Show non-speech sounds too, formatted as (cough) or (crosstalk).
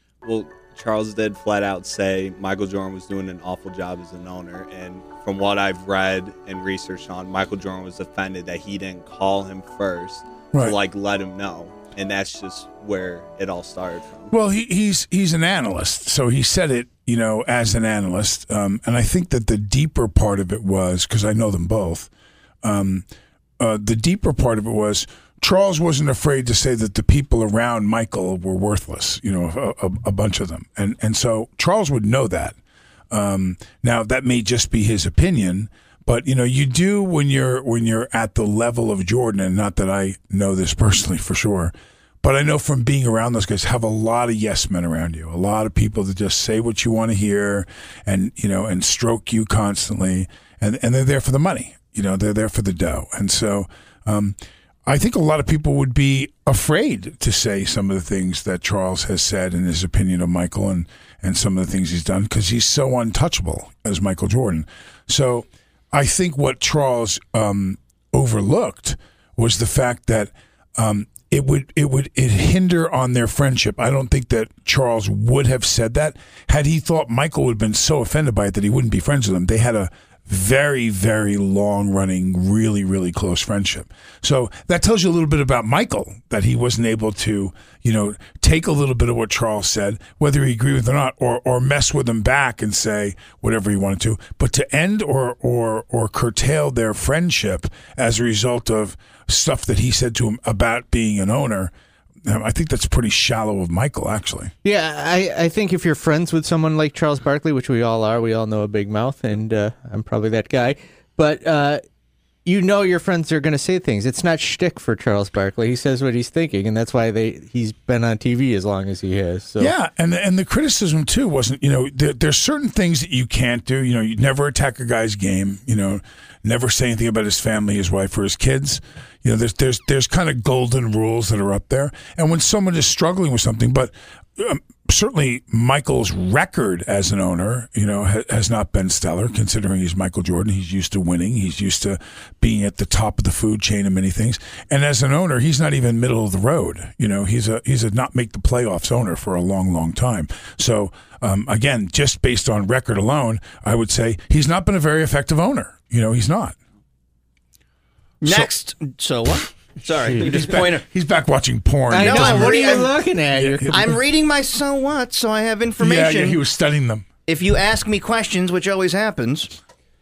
Well, Charles did flat out say Michael Jordan was doing an awful job as an owner, and from what I've read and researched on, Michael Jordan was offended that he didn't call him first Right. to like let him know, and that's just where it all started from. Well, he, he's he's an analyst, so he said it, you know, as an analyst, um, and I think that the deeper part of it was because I know them both. Um, uh, the deeper part of it was Charles wasn't afraid to say that the people around Michael were worthless, you know, a, a, a bunch of them, and and so Charles would know that. Um, now that may just be his opinion, but you know, you do when you're when you're at the level of Jordan, and not that I know this (laughs) personally for sure, but I know from being around those guys, have a lot of yes men around you, a lot of people that just say what you want to hear, and you know, and stroke you constantly, and and they're there for the money, you know, they're there for the dough, and so. Um, I think a lot of people would be afraid to say some of the things that Charles has said in his opinion of Michael and, and some of the things he's done because he's so untouchable as Michael Jordan. So I think what Charles um, overlooked was the fact that um, it would it would it hinder on their friendship. I don't think that Charles would have said that had he thought Michael would have been so offended by it that he wouldn't be friends with him. They had a very very long running really really close friendship. So that tells you a little bit about michael that he wasn't able to you know take a little bit of what charles said whether he agreed with it or not or or mess with him back and say whatever he wanted to. But to end or or or curtail their friendship as a result of stuff that he said to him about being an owner I think that's pretty shallow of Michael, actually. Yeah, I, I think if you're friends with someone like Charles Barkley, which we all are, we all know a big mouth, and uh, I'm probably that guy. But uh, you know your friends are going to say things. It's not shtick for Charles Barkley. He says what he's thinking, and that's why they he's been on TV as long as he has. So. Yeah, and and the criticism too wasn't you know there, there's certain things that you can't do. You know, you never attack a guy's game. You know, never say anything about his family, his wife, or his kids. You know, there's there's there's kind of golden rules that are up there. And when someone is struggling with something, but um, certainly Michael's record as an owner, you know, ha- has not been stellar. Considering he's Michael Jordan, he's used to winning. He's used to being at the top of the food chain and many things. And as an owner, he's not even middle of the road. You know, he's a he's a not make the playoffs owner for a long, long time. So um, again, just based on record alone, I would say he's not been a very effective owner. You know, he's not. Next, so, what? Sorry, you He's just point back, he's back watching porn. I know. What are you looking at? Yeah, You're- I'm reading my so what, so I have information. Yeah, yeah, he was studying them. if you ask me questions, which always happens.